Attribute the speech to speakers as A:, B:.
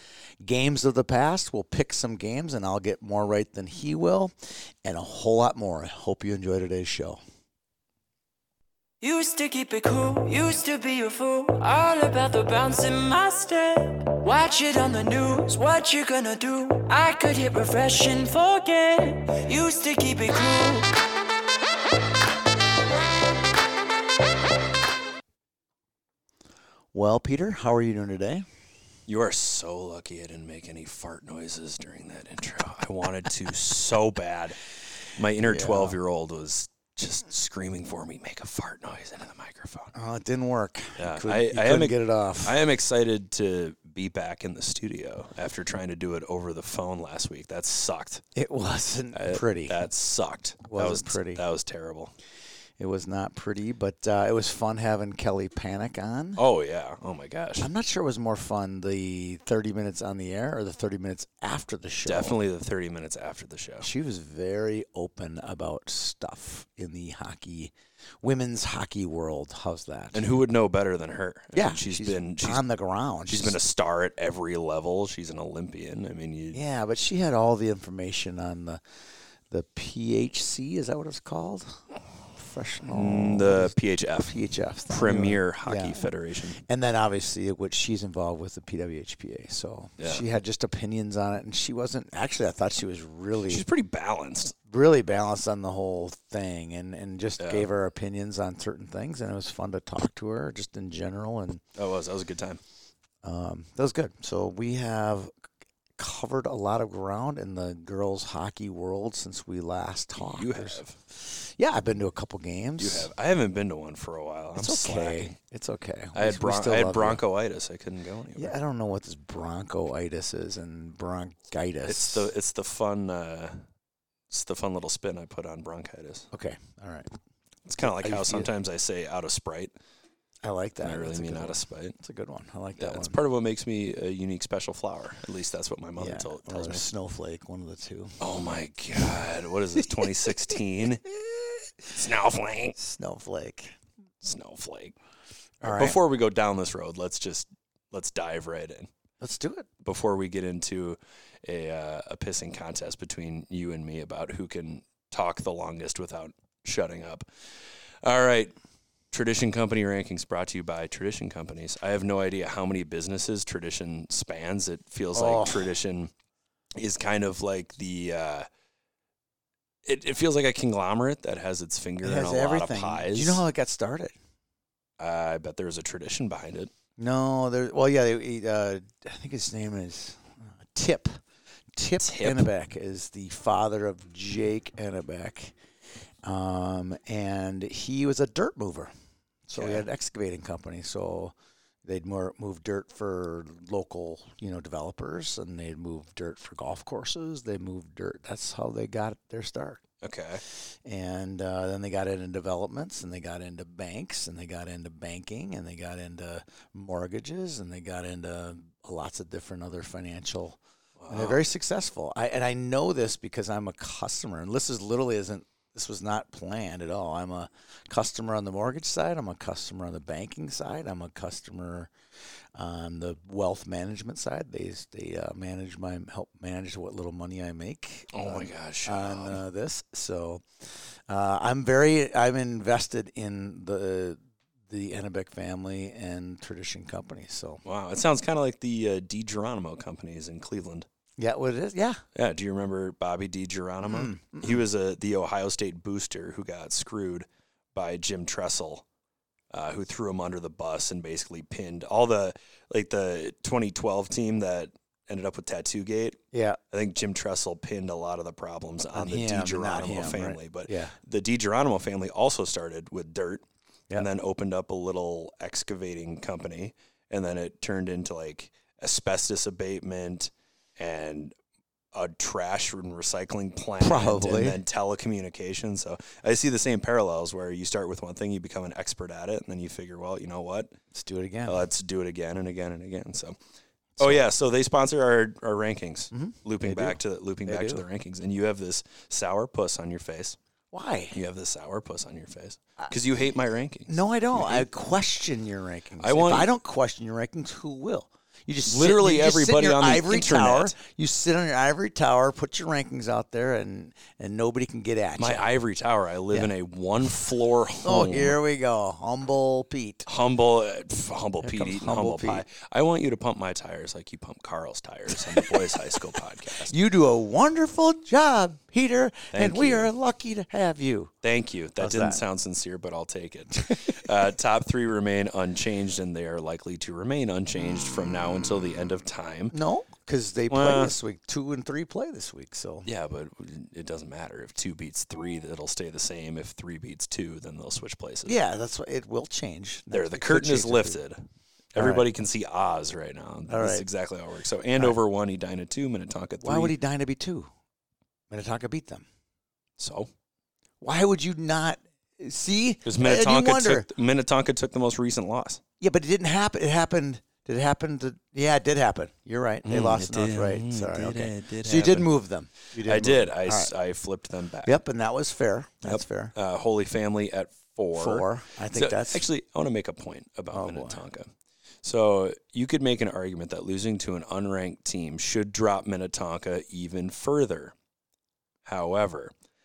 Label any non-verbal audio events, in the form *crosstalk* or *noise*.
A: games of the past. We'll pick some games, and I'll get more right than he will, and a whole lot more. I hope you enjoy today's show.
B: Used to keep it cool, used to be a fool. All about the bounce in my step. Watch it on the news, what you gonna do? I could hit refresh and forget. Used to keep it cool.
A: Well, Peter, how are you doing today?
C: You are so lucky I didn't make any fart noises during that intro. I wanted to so bad. My inner 12 year old was just screaming for me, make a fart noise into the microphone.
A: Oh, it didn't work.
C: Yeah,
A: you could,
C: I-
A: you
C: I
A: couldn't
C: haven't-
A: get it off.
C: I am excited to be back in the studio after trying to do it over the phone last week. That sucked.
A: It *laughs* wasn't
C: I-
A: pretty.
C: That sucked.
A: Wasn't
C: that was
A: pretty.
C: That was terrible.
A: It was not pretty, but uh, it was fun having Kelly Panic on.
C: Oh, yeah. Oh, my gosh.
A: I'm not sure it was more fun the 30 minutes on the air or the 30 minutes after the show.
C: Definitely the 30 minutes after the show.
A: She was very open about stuff in the hockey, women's hockey world. How's that?
C: And who would know better than her? I
A: yeah,
C: mean, she's been she's,
A: on the ground.
C: she's been a star at every level. She's an Olympian. I mean, you,
A: yeah, but she had all the information on the the PHC. Is that what it's called? Professional
C: Mm, the PHF,
A: PHF. thing.
C: Premier Hockey
A: Yeah.
C: Federation.
A: And then obviously what she's involved with the PWHPA. So
C: Yeah.
A: she had just opinions on it and she wasn't actually I thought she was really
C: She's pretty balanced.
A: really balanced on the whole thing and, and just
C: Yeah.
A: gave her opinions on certain things and it was fun to talk to her just in general and
C: That was that was a good time.
A: um, that was good. So we have c- covered a lot of ground in the girls hockey world since we last talked.
C: You
A: There's-
C: have,
A: Yeah, I've been to a couple games.
C: you have. I haven't been to one for a while. I'm
A: It's okay.
C: slacking.
A: It's okay.
C: I had,
A: We- we
C: bron-
A: still
C: I had
A: love you.
C: bronchitis. I couldn't go anywhere.
A: Yeah, I don't know what this bronchitis is and bronchitis.
C: It's the it's the fun uh, it's the fun little spin I put on bronchitis.
A: okay. All right,
C: It's kind of like
A: How you
C: how
A: feel?
C: sometimes I say out of sprite,
A: I like that.
C: and I really
A: That's a
C: mean
A: good
C: out
A: one.
C: of spite.
A: That's a good one. I like
C: Yeah,
A: that
C: it's
A: one.
C: part of what makes me a unique, special flower. At least that's what my mother
A: yeah,
C: told,
A: or
C: tells
A: a
C: me.
A: snowflake, one of the two.
C: Oh my god! What is this? 2016 snowflake.
A: *laughs* Snowflake.
C: Snowflake.
A: All right.
C: Before we go down this road, let's just let's dive right in.
A: let's do it.
C: before we get into a uh, a pissing contest between you and me about who can talk the longest without shutting up. All right. Tradition Company rankings brought to you by Tradition Companies. I have no idea how many businesses Tradition spans. It feels
A: Oh.
C: like Tradition is kind of like the uh, it, it feels like a conglomerate that has its finger
A: It
C: in
A: has
C: a lot of
A: everything.
C: pies. Uh,
A: Do you know how it got started?
C: I bet there's a tradition behind it.
A: No, there. Well, yeah. They, uh, I think his name is uh, Tip. Tip,
C: Tip.
A: Ennebeck is the father of Jake Ennebeck, um, and he was a dirt mover. So he
C: Okay.
A: had an excavating company. So they'd more move dirt for local, you know, developers, and they'd move dirt for golf courses. They moved dirt. That's how they got their start
C: Okay.
A: and uh, then they got into developments and they got into banks and they got into banking and they got into mortgages and they got into lots of different other financial and they're very successful I, and i know this because i'm a customer and this is literally isn't this was not planned at all i'm a customer on the mortgage side i'm a customer on the banking side i'm a customer on the wealth management side they, they uh, manage my help manage what little money i make
C: Oh
A: Um,
C: my gosh.
A: on uh, this. So uh, I'm very I'm invested in the the Ennebeck family and Tradition Company. So
C: Wow, it sounds kind of like the uh, D. Geronimo companies in Cleveland.
A: yeah, what it is? Yeah,
C: Yeah, do you remember Bobby D. Geronimo? He was a the Ohio State booster who got screwed by Jim Tressel, uh, who threw him under the bus and basically pinned all the like the 2012 team that ended up with Tattoo Gate.
A: yeah,
C: I think Jim Tressel pinned a lot of the problems on,
A: On
C: the
A: him,
C: D.
A: not
C: Geronimo
A: him, right.
C: family, but
A: yeah.
C: the D. Geronimo family also started with dirt
A: Yeah.
C: and then opened up a little excavating company. And then it turned into like asbestos abatement and a trash and recycling plant
A: Probably.
C: and then telecommunications. So I see the same parallels where you start with one thing, you become an expert at it, and then you figure, well, you know what?
A: Let's do it again.
C: Uh, Let's do it again and again and again. So, oh yeah, so they sponsor our, our rankings, looping
A: Mm-hmm. They do.
C: back to the, looping
A: They
C: back to
A: do.
C: the rankings, and you have this sour puss on your face.
A: Why?
C: You have this sour puss on your face because you hate my rankings.
A: Uh, No, I don't. I question your rankings.
C: I
A: If
C: want-
A: I don't question your rankings. Who will? You just sit-
C: Literally
A: you just sit in
C: everybody
A: your
C: on the
A: ivory
C: internet.
A: tower. You sit on your ivory tower, put your rankings out there, and and nobody can get at
C: my
A: you.
C: ivory tower. I live in a one floor
A: *laughs* Oh,
C: home.
A: here we go, humble Pete.
C: Humble, uh, pff, humble Pete
A: comes
C: eating
A: humble
C: humble, pie. I want you to pump my tires like you pump Carl's tires on the Boys
A: *laughs*
C: High School podcast.
A: You do a wonderful job, Peter, and
C: Thank
A: we
C: you.
A: are lucky to have you.
C: Thank you. That didn't
A: that?
C: sound sincere, but I'll take it.
A: *laughs*
C: uh, top three remain unchanged, and they are likely to remain unchanged from now until the end of time.
A: No, because they
C: Well-
A: play this week. Two and three play this week, so
C: Yeah, but it doesn't matter. If two beats three, that'll stay the same. If three beats two, then they'll switch places.
A: yeah, that's what it will change.
C: There,
A: It
C: the
A: could
C: curtain is
A: change it.
C: lifted. Everybody can see Oz right now. That's
A: right.
C: exactly how it works. So Andover one, Edina two, Minnetonka three.
A: Why would he dine to be two? Minnetonka beat them.
C: So
A: Why would you not see?
C: because
A: And Uh, you
C: Minnetonka
A: wonder.
C: took Minnetonka took the most recent loss.
A: Yeah, but it didn't happen. It happened. Did it happen? To, yeah, it did happen. You're right. They
C: Mm,
A: lost
C: it
A: enough.
C: did.
A: Right.
C: Mm, it
A: Sorry.
C: did,
A: okay.
C: it did
A: so you did
C: happen.
A: move them. You
C: I
A: move
C: did.
A: them.
C: I,
A: All
C: s-
A: right.
C: I flipped them back.
A: Yep, and that was fair. That's fair.
C: Uh, Holy Family at four.
A: Four. I think
C: So,
A: that's
C: actually. I want to make a point about
A: Oh, boy.
C: Minnetonka. So you could make an argument that losing to an unranked team should drop Minnetonka even further. However,